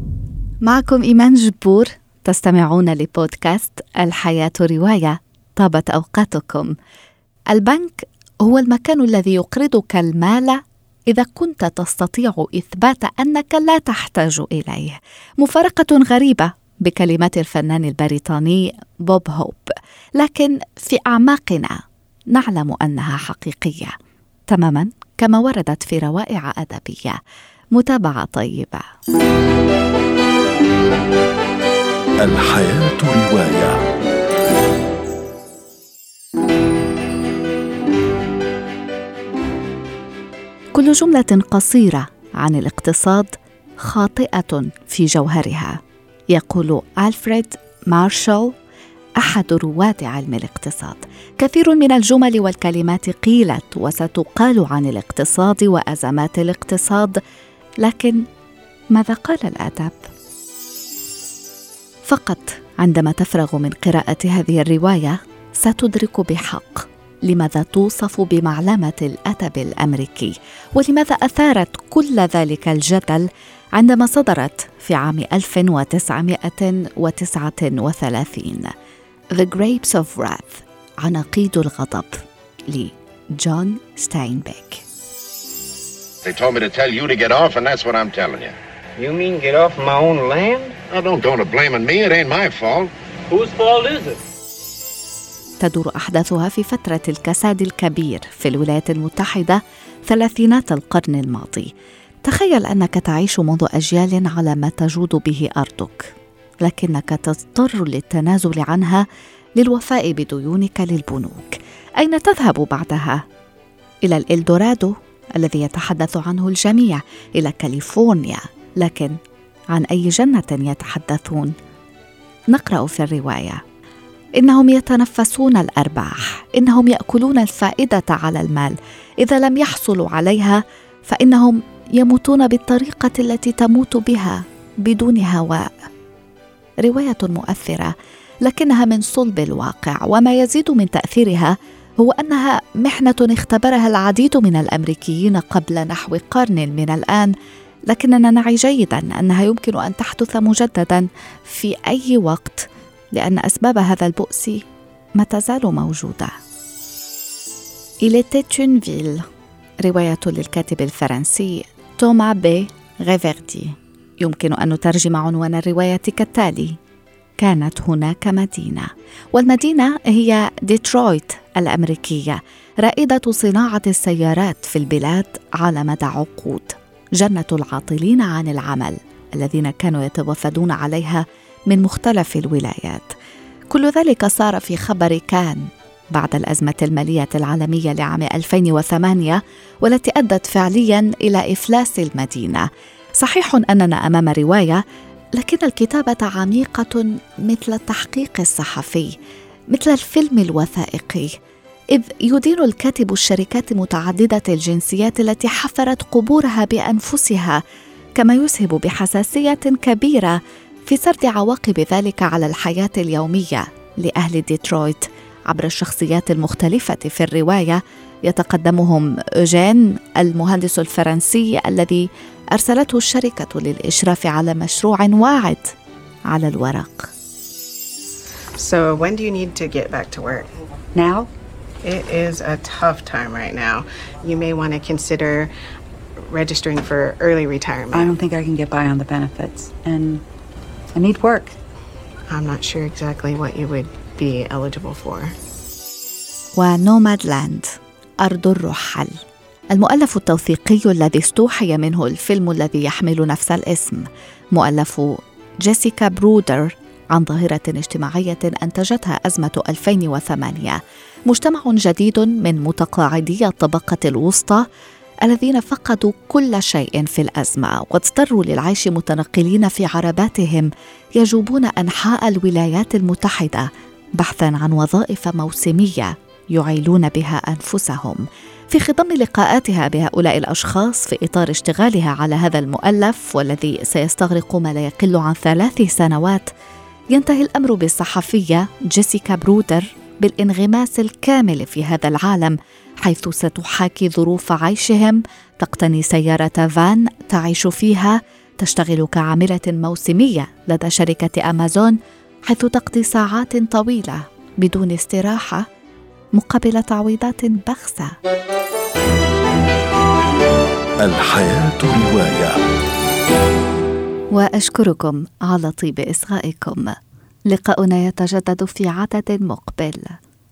معكم إيمان جبور تستمعون لبودكاست الحياة رواية. طابت أوقاتكم. البنك هو المكان الذي يقرضك المال إذا كنت تستطيع إثبات أنك لا تحتاج إليه. مفارقة غريبة بكلمات الفنان البريطاني بوب هوب. لكن في أعماقنا نعلم أنها حقيقية. تماما. كما وردت في روائع أدبية. متابعة طيبة. الحياة رواية. كل جملة قصيرة عن الاقتصاد خاطئة في جوهرها. يقول ألفريد مارشال أحد رواد علم الاقتصاد. كثير من الجمل والكلمات قيلت وستقال عن الاقتصاد وأزمات الاقتصاد لكن ماذا قال الادب فقط عندما تفرغ من قراءة هذه الرواية ستدرك بحق لماذا توصف بمعلمة الأدب الأمريكي ولماذا أثارت كل ذلك الجدل عندما صدرت في عام 1939 The Grapes of Wrath. عناقيد الغضب لجون ستاينبيك They told me to tell you to get off, and that's what I'm telling you. You mean get off my own land? Now, don't go to blaming me. It ain't my fault. Whose fault is it? تدور أحداثها في فترة الكساد الكبير في الولايات المتحدة ثلاثينات القرن الماضي تخيل أنك تعيش منذ أجيال على ما تجود به أرضك لكنك تضطر للتنازل عنها للوفاء بديونك للبنوك. أين تذهب بعدها؟ إلى الإلدورادو الذي يتحدث عنه الجميع إلى كاليفورنيا. لكن عن أي جنة يتحدثون؟ نقرأ في الرواية. إنهم يتنفسون الأرباح. إنهم يأكلون الفائدة على المال. إذا لم يحصلوا عليها فإنهم يموتون بالطريقة التي تموت بها بدون هواء. رواية مؤثرة. لكنها من صلب الواقع وما يزيد من تأثيرها هو أنها محنة اختبرها العديد من الأمريكيين قبل نحو قرن من الآن. لكننا نعي جيدا أنها يمكن أن تحدث مجددا في أي وقت لأن أسباب هذا البؤس ما تزال موجودة. Il était une ville. رواية للكاتب الفرنسي توما بي غيفردي يمكن أن نترجم عنوان الرواية كالتالي. كانت هناك مدينة والمدينة هي ديترويت الأمريكية رائدة صناعة السيارات في البلاد على مدى عقود. جنة العاطلين عن العمل الذين كانوا يتوافدون عليها من مختلف الولايات. كل ذلك صار في خبر كان بعد الأزمة المالية العالمية لعام 2008 والتي أدت فعليا إلى إفلاس المدينة. صحيح أننا أمام رواية لكن الكتابة عميقة مثل التحقيق الصحفي مثل الفيلم الوثائقي. إذ يدين الكاتب الشركات متعددة الجنسيات التي حفرت قبورها بأنفسها كما يسهب بحساسية كبيرة في سرد عواقب ذلك على الحياة اليومية لأهل ديترويت. عبر الشخصيات المختلفه في الروايه يتقدمهم أوجين المهندس الفرنسي الذي أرسلته الشركة للإشراف على مشروع واعد على الورق. So when do you need to get back to work? Now? It is a tough time right now. You may want to consider registering for early retirement. I don't think I can get by on the benefits. And I need work. I'm not sure exactly what you would be eligible for. ونوماد لاند أرض الرحل المؤلف التوثيقي الذي استوحي منه الفيلم الذي يحمل نفس الاسم مؤلف جيسيكا برودر عن ظاهرة اجتماعية أنتجتها أزمة 2008 مجتمع جديد من متقاعدي الطبقة الوسطى الذين فقدوا كل شيء في الأزمة واضطروا للعيش متنقلين في عرباتهم يجوبون أنحاء الولايات المتحدة بحثا عن وظائف موسمية يعيلون بها أنفسهم. في خضم لقاءاتها بهؤلاء الأشخاص في إطار اشتغالها على هذا المؤلف والذي سيستغرق ما لا يقل عن ثلاث سنوات ينتهي الأمر بالصحفية جيسيكا برودر بالانغماس الكامل في هذا العالم حيث ستحاكي ظروف عيشهم تقتني سيارة فان تعيش فيها تشتغل كعاملة موسمية لدى شركة أمازون حيث تقضي ساعات طويلة بدون استراحة مقابل تعويضات بخسة. الحياة رواية. وأشكركم على طيب إصغائكم. لقاؤنا يتجدد في عدد مقبل.